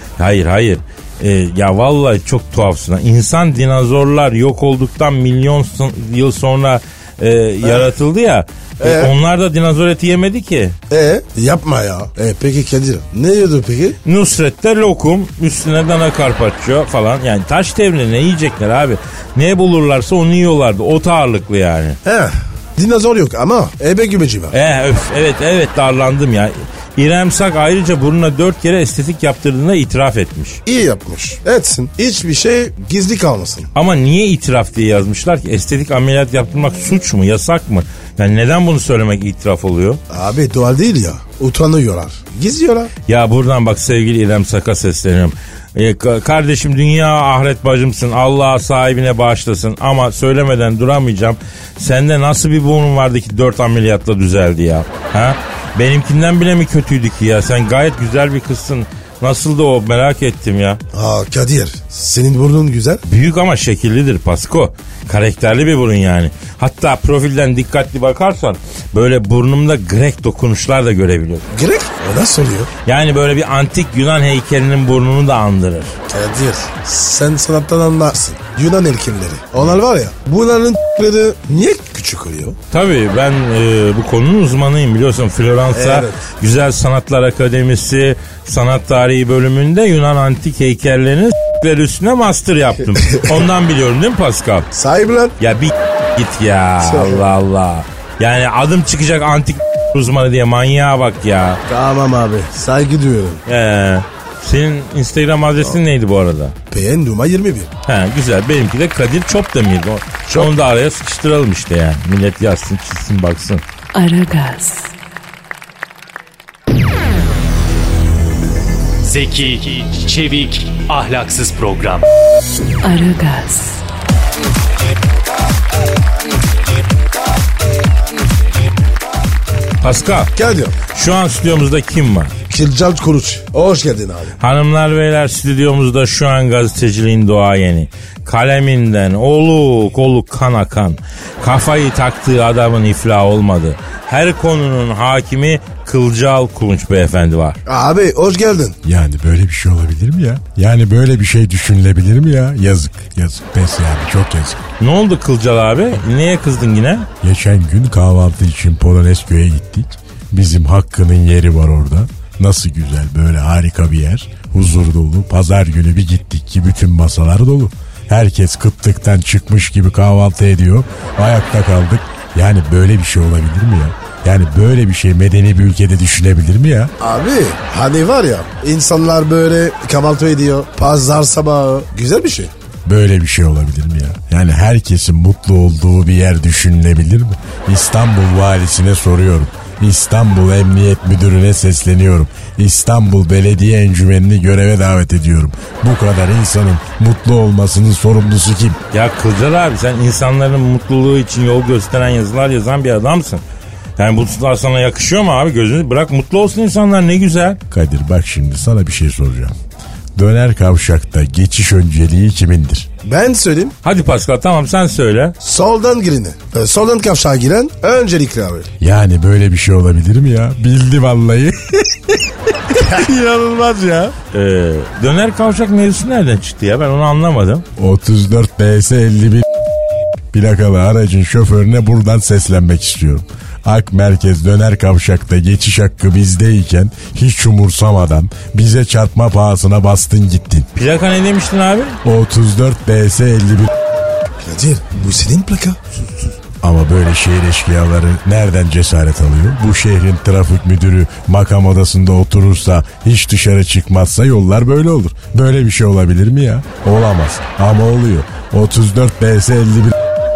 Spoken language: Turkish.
Hayır hayır. Ee, ya vallahi çok tuhafsın. ha. İnsan dinozorlar yok olduktan milyon son- yıl sonra e, yaratıldı ya. E, Ee? onlar da dinozor eti yemedi ki. E yapma ya. E peki Kadir ne yiyordu peki? Nusret'te lokum, üstüne dana karpaccio falan. Yani taş devri ne yiyecekler abi? Ne bulurlarsa onu yiyorlardı. Ot ağırlıklı yani. He dinozor yok ama ebe gümeci var. Eh öf, evet evet darlandım ya. İrem Sak ayrıca burnuna dört kere estetik yaptırdığına itiraf etmiş. İyi yapmış. Etsin. Hiçbir şey gizli kalmasın. Ama niye itiraf diye yazmışlar ki? Estetik ameliyat yaptırmak suç mu, yasak mı? Yani neden bunu söylemek itiraf oluyor? Abi doğal değil ya. Utanıyorlar. Gizliyorlar. Ya buradan bak sevgili İrem Sak'a sesleniyorum. E, ka- kardeşim dünya ahiret bacımsın. Allah sahibine bağışlasın. Ama söylemeden duramayacağım. Sende nasıl bir burnun vardı ki dört ameliyatla düzeldi ya? Ha? Benimkinden bile mi kötüydü ki ya? Sen gayet güzel bir kızsın. Nasıl da o merak ettim ya. Aa Kadir senin burnun güzel. Büyük ama şekillidir Pasko. Karakterli bir burun yani. Hatta profilden dikkatli bakarsan böyle burnumda Grek dokunuşlar da görebiliyorum. Gerek o nasıl oluyor? Yani böyle bir antik Yunan heykelinin burnunu da andırır. Kadir sen sanattan anlarsın. Yunan erkekleri. Onlar var ya bunların ***leri niye küçük oluyor? Tabii ben e, bu konunun uzmanıyım biliyorsun. Floransa Evet. Güzel Sanatlar Akademisi Sanat Tarihi bölümünde Yunan antik heykellerinin s**leri üstüne master yaptım. Ondan biliyorum değil mi Pascal? Sahibi lan. Ya bir git ya Allah Allah. Yani adım çıkacak antik uzmanı diye manyağa bak ya. Tamam abi saygı duyuyorum. Ee, senin Instagram adresin neydi bu arada? PN Numa 21. He güzel benimki de Kadir Çopdemir. O- Onu da araya sıkıştıralım işte yani. Millet yazsın çizsin baksın. Aragaz, Zeki, çevik, ahlaksız program. Aragaz, Pascal Kadir. şu an stüdyomuzda kim var? Kircal Kuruç. Hoş geldin abi. Hanımlar beyler stüdyomuzda şu an gazeteciliğin doğayeni. Kaleminden oluk oluk kan akan. Kafayı taktığı adamın iflah olmadı. Her konunun hakimi Kılcal Kulunç beyefendi var. Abi hoş geldin. Yani böyle bir şey olabilir mi ya? Yani böyle bir şey düşünülebilir mi ya? Yazık yazık pes yani çok yazık. Ne oldu Kılcal abi? Niye kızdın yine? Geçen gün kahvaltı için Polonezköy'e gittik. Bizim Hakkı'nın yeri var orada. Nasıl güzel böyle harika bir yer. Huzur dolu. Pazar günü bir gittik ki bütün masalar dolu. Herkes kıtlıktan çıkmış gibi kahvaltı ediyor. Ayakta kaldık. Yani böyle bir şey olabilir mi ya? Yani böyle bir şey medeni bir ülkede düşünebilir mi ya? Abi hani var ya insanlar böyle kahvaltı ediyor. Pazar sabahı. Güzel bir şey. Böyle bir şey olabilir mi ya? Yani herkesin mutlu olduğu bir yer düşünülebilir mi? İstanbul valisine soruyorum. İstanbul Emniyet Müdürü'ne sesleniyorum. İstanbul Belediye Encümeni'ni göreve davet ediyorum. Bu kadar insanın mutlu olmasının sorumlusu kim? Ya Kılcal abi sen insanların mutluluğu için yol gösteren yazılar yazan bir adamsın. Yani bu tutlar sana yakışıyor mu abi? Gözünü bırak mutlu olsun insanlar ne güzel. Kadir bak şimdi sana bir şey soracağım. Döner kavşakta geçiş önceliği kimindir? Ben söyleyeyim. Hadi Pascal tamam sen söyle. Soldan gireni. e, soldan kavşağa giren öncelikli abi. Yani böyle bir şey olabilir mi ya? Bildi vallahi. İnanılmaz ya. Ee, döner kavşak mevzusu nereden çıktı ya ben onu anlamadım. 34 BS 51 plakalı aracın şoförüne buradan seslenmek istiyorum. Ak merkez döner kavşakta geçiş hakkı bizdeyken hiç umursamadan bize çarpma pahasına bastın gittin. Plaka ne demiştin abi? 34 BS 51 Kadir bu senin plaka. ama böyle şehir eşkıyaları nereden cesaret alıyor? Bu şehrin trafik müdürü makam odasında oturursa, hiç dışarı çıkmazsa yollar böyle olur. Böyle bir şey olabilir mi ya? Olamaz ama oluyor. 34 BS 51